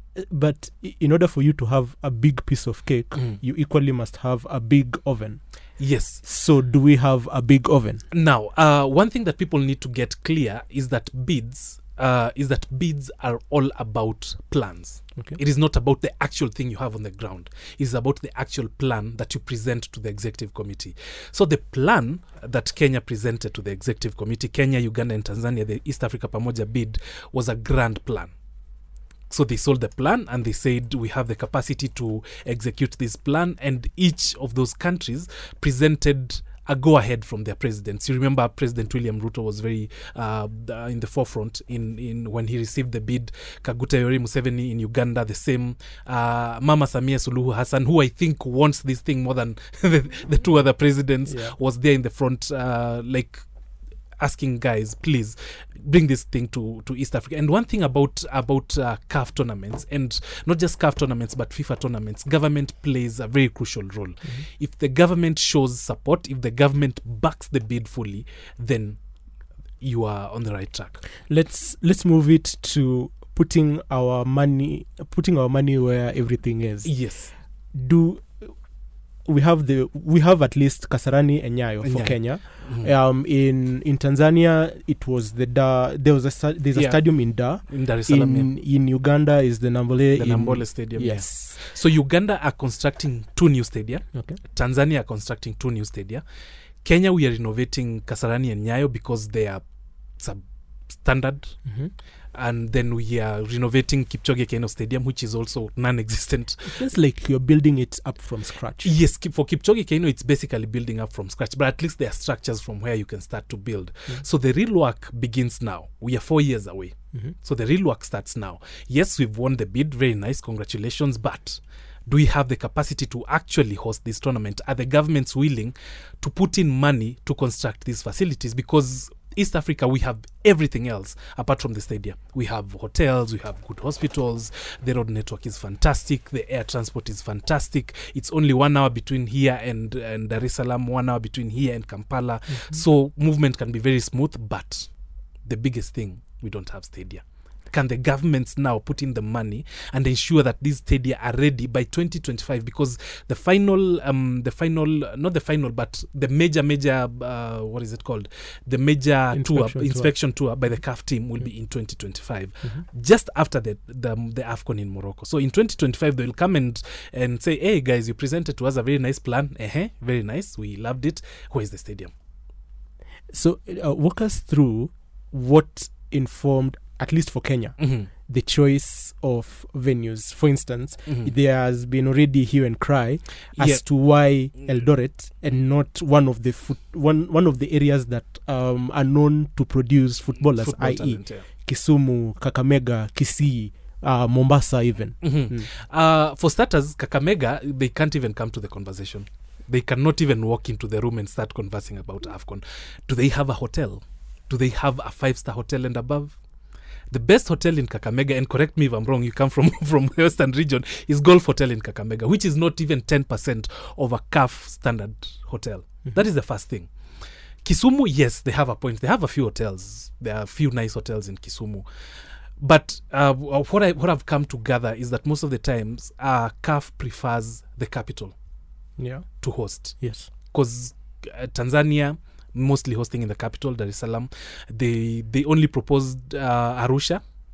But in order for you to have a big piece of cake, Mm. you equally must have a big oven. Yes. So, do we have a big oven? Now, uh, one thing that people need to get clear is that bids. Uh, is that bids are all about plans. Okay. It is not about the actual thing you have on the ground. It's about the actual plan that you present to the executive committee. So the plan that Kenya presented to the executive committee, Kenya, Uganda, and Tanzania, the East Africa Pamoja bid, was a grand plan. So they sold the plan and they said we have the capacity to execute this plan, and each of those countries presented a go ahead from their presidents. You remember President William Ruto was very uh, uh, in the forefront in, in when he received the bid. Kaguta Yoweri Museveni in Uganda, the same. Uh, Mama Samia Suluhu Hassan, who I think wants this thing more than the, the two other presidents, Yeah. was there in the front, uh, like asking guys, please bring this thing to, to East Africa. And one thing about about uh, CAF tournaments, and not just CAF tournaments, but FIFA tournaments, government plays a very crucial role. If the government shows support, if the government backs the bid fully, then you are on the right track. Let's let's move it to putting our money putting our money where everything is. Yes. Do we have the we have at least Kasarani and Nyayo for Nyayo. Kenya. Mhm. Um, in in Tanzania, it was the da, There was a there's a Yeah. stadium in Dar. in Dar es Salaam, In in Uganda is the Nambole. the in, Nambole Stadium. yeah. So Uganda are constructing two new stadia. Okay. Tanzania are constructing two new stadia. Kenya, we are renovating Kasarani and Nyayo because they are substandard. Mhm. And then we are renovating Kipchoge Keino Stadium, which is also non-existent. It feels like you're building it up from scratch. Yes, for Kipchoge Keino, it's basically building up from scratch, but at least there are structures from where you can start to build. So the real work begins now. We are four years away. Mhm. So the real work starts now. Yes, we've won the bid. Very nice. Congratulations. But do we have the capacity to actually host this tournament? Are the governments willing to put in money to construct these facilities? Because East Africa, we have everything else apart from the stadium. We have hotels, we have good hospitals, the road network is fantastic, the air transport is fantastic. It's only one hour between here and, and Dar es Salaam, one hour between here and Kampala. So movement can be very smooth, but the biggest thing, we don't have stadia. Can the governments now put in the money and ensure that these stadia are ready by 2025? Because the final, um, the final, not the final, but the major, major, uh, what is it called? The major Inspection tour, inspection tour by the CAF team will be in 2025, just after the, the the AFCON in Morocco. So in 2025, they'll come and and say, "Hey guys, you presented to us a very nice plan. uh very nice. We loved it. Where's the stadium?" So, uh, walk us through what informed, at least for Kenya, Mhm. the choice of venues. For instance, Mhm. there has been already hue and cry as Yeah. to why Eldoret and not one of the foot, one one of the areas that um, are known to produce footballers, Football i.e., yeah. Kisumu, Kakamega, Kisii, uh, Mombasa, even. Mhm. Mm. Uh, for starters, Kakamega, they can't even come to the conversation. They cannot even walk into the room and start conversing about AFCON. Do they have a hotel? Do they have a five star hotel and above? The best hotel in Kakamega, and correct me if I'm wrong, you come from, from Western region, is Golf Hotel in Kakamega, which is not even 10% of a CAF standard hotel. That is the first thing. Kisumu, yes, they have a point. They have a few hotels. There are a few nice hotels in Kisumu. But uh, what I what I've come to gather is that most of the times, uh, CAF prefers the capital Yeah. to host Yes. because uh, Tanzania mostly hosting in the capital, Dar es Salaam. They they only proposed uh, Arusha,